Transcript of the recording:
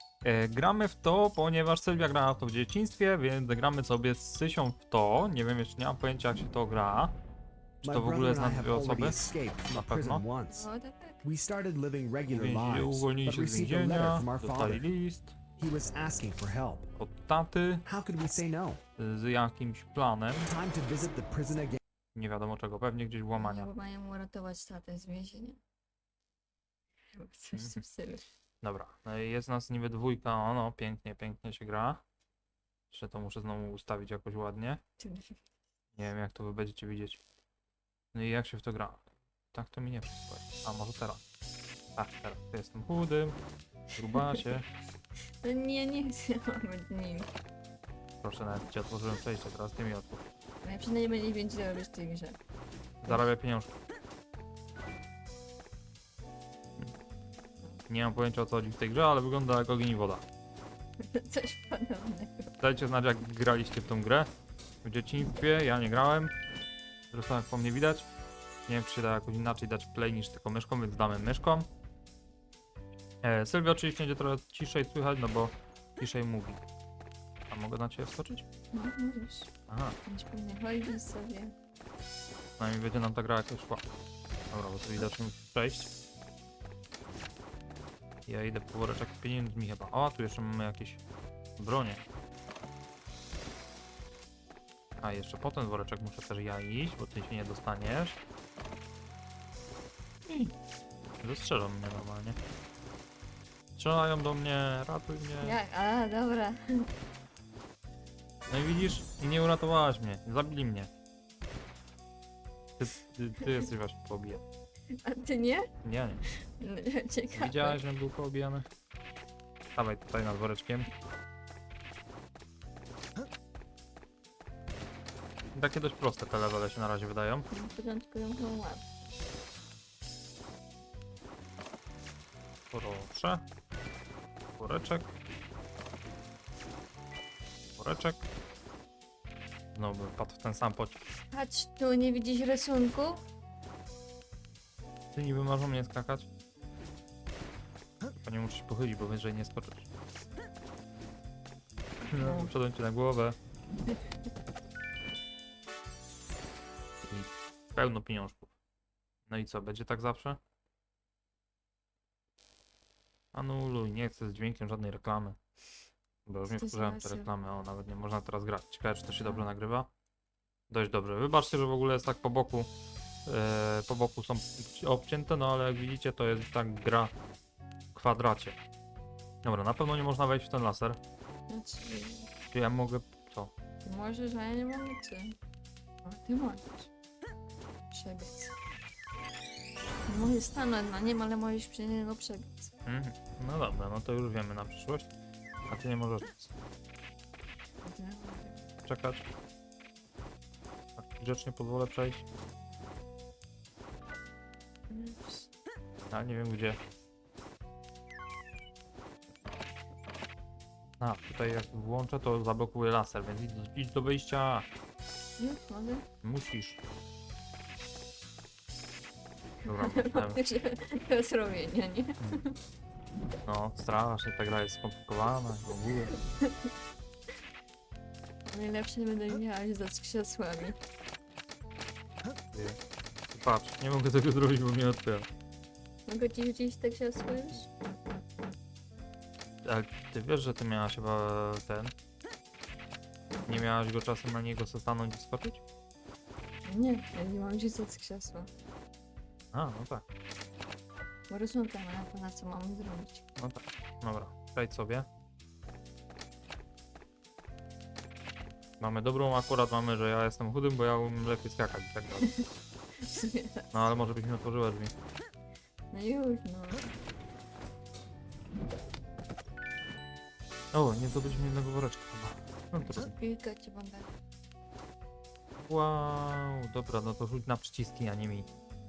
E, gramy w to, ponieważ Sylwia grała w to w dzieciństwie, więc gramy sobie z Sysią w to. Nie wiem, jeszcze nie mam pojęcia jak się to gra. Czy to w ogóle jest na dwie osoby? Na pewno. No tak, tak. Uwolnili się z więzienia, dostali list He was asking for help. od taty How could we say no? z jakimś planem. Time to visit the prison again. Nie wiadomo czego, pewnie gdzieś włamania. Bo mają uratować tatę z więzienia. Chyba Coś w tym stylu. Dobra, no i jest nas niby dwójka, o no, pięknie, pięknie się gra. Jeszcze to muszę znowu ustawić jakoś ładnie. Nie wiem jak to wy będziecie widzieć. No i jak się w to gra? Tak to mi nie wszystko. A może teraz? Tak, teraz. To jestem chudym, grubasie. No nie, nie chcę być nim. Proszę, nawet ci otworzyłem przejście, teraz ty mi otwórz. Ja przynajmniej będzie więcej robić w tej grze. Zarabia pieniążki. Nie mam pojęcia o co chodzi w tej grze, ale wygląda jak ogień i woda. Coś podobnego. Dajcie znać jak graliście w tą grę. W dzieciństwie ja nie grałem. Zresztą jak po mnie widać. Nie wiem czy się da jakoś inaczej dać play niż tylko myszką, więc damy myszką. E, Sylwia oczywiście będzie trochę ciszej słychać, no bo ciszej mówi. A mogę na ciebie wskoczyć? No możesz. Aha, Będziesz pewnie chodzić sobie. przynajmniej będzie nam ta gra jakoś szła. Dobra, bo to widocznie przejść. Ja idę po woreczek z pieniędzmi chyba. O, tu jeszcze mamy jakieś bronie. A, jeszcze po ten woreczek muszę też ja iść, bo ty się nie dostaniesz. I zastrzelą mnie normalnie. Strzelają do mnie, ratuj mnie. Jak? A, dobra. No i widzisz, i nie uratowałaś mnie, zabili mnie. Ty, ty, ty jesteś właśnie pobijany. A ty nie? Nie, nie. No, ciekawe. Widziałeś, że był poobijany? Dawaj tutaj nad woreczkiem. Takie dość proste te levele się na razie wydają. Na początku ją. Proszę. Woreczek. Woreczek. Bym wpadł w ten sam pocisk. Patrz tu, nie widzisz rysunku? Ty niby masz o mnie skakać? Tylko nie musisz pochylić, bo wyżej nie skoczysz. No, wszedłem ci na głowę. I pełno pieniążków. No i co, będzie tak zawsze? Anuluj, nie chcę z dźwiękiem żadnej reklamy. Bo już mnie To wkurzałem te reklamy, o nawet nie można teraz grać. Ciekawe czy to się dobrze nagrywa. Dość dobrze. Wybaczcie, że w ogóle jest tak po boku. E, po boku są obcięte, no ale jak widzicie to jest tak gra w kwadracie. Dobra, na pewno nie można wejść w ten laser. Znaczy, Czy ja mogę... co? ty możesz, a ja nie mogę, czy? O, ty możesz. Przebiec. Nie mogę stanąć na nim, ale możesz przy niego przebiec. Mhm. No dobra, no to już wiemy na przyszłość. A ty nie możesz czekać. Tak grzecznie pozwolę przejść. A nie wiem gdzie. A, tutaj jak włączę to zablokuje laser, więc idź, idź do wyjścia. Nie, mogę? Musisz. Dobra, myślałem. To jest robienia, nie? No, strasznie ta gra jest skomplikowana w ogóle. Najlepsze będę jechać za z krzesłami. Patrz, nie mogę tego zrobić, bo mnie otwiera. Mogę ci rzucić te krzesło już? Ale ty wiesz, że ty miałaś chyba ten... Nie miałaś go czasem na niego se stanąć i skoczyć? Nie, ja nie mam rzucać z krzesła. A, no tak, Bo rysunka ma to na co mam zrobić. no tak. Dobra, przejdź sobie. Mamy dobrą akurat, mamy, że ja jestem chudym, bo ja umiem lepiej skakać i tak dalej. W sumie tak. No ale może byś mi otworzyła drzwi. No już, no. O, nie zdobyliśmy jednego woreczka chyba. No to Kilka ci mam dać. Wow, dobra, no to rzuć na przyciski, a nie mi.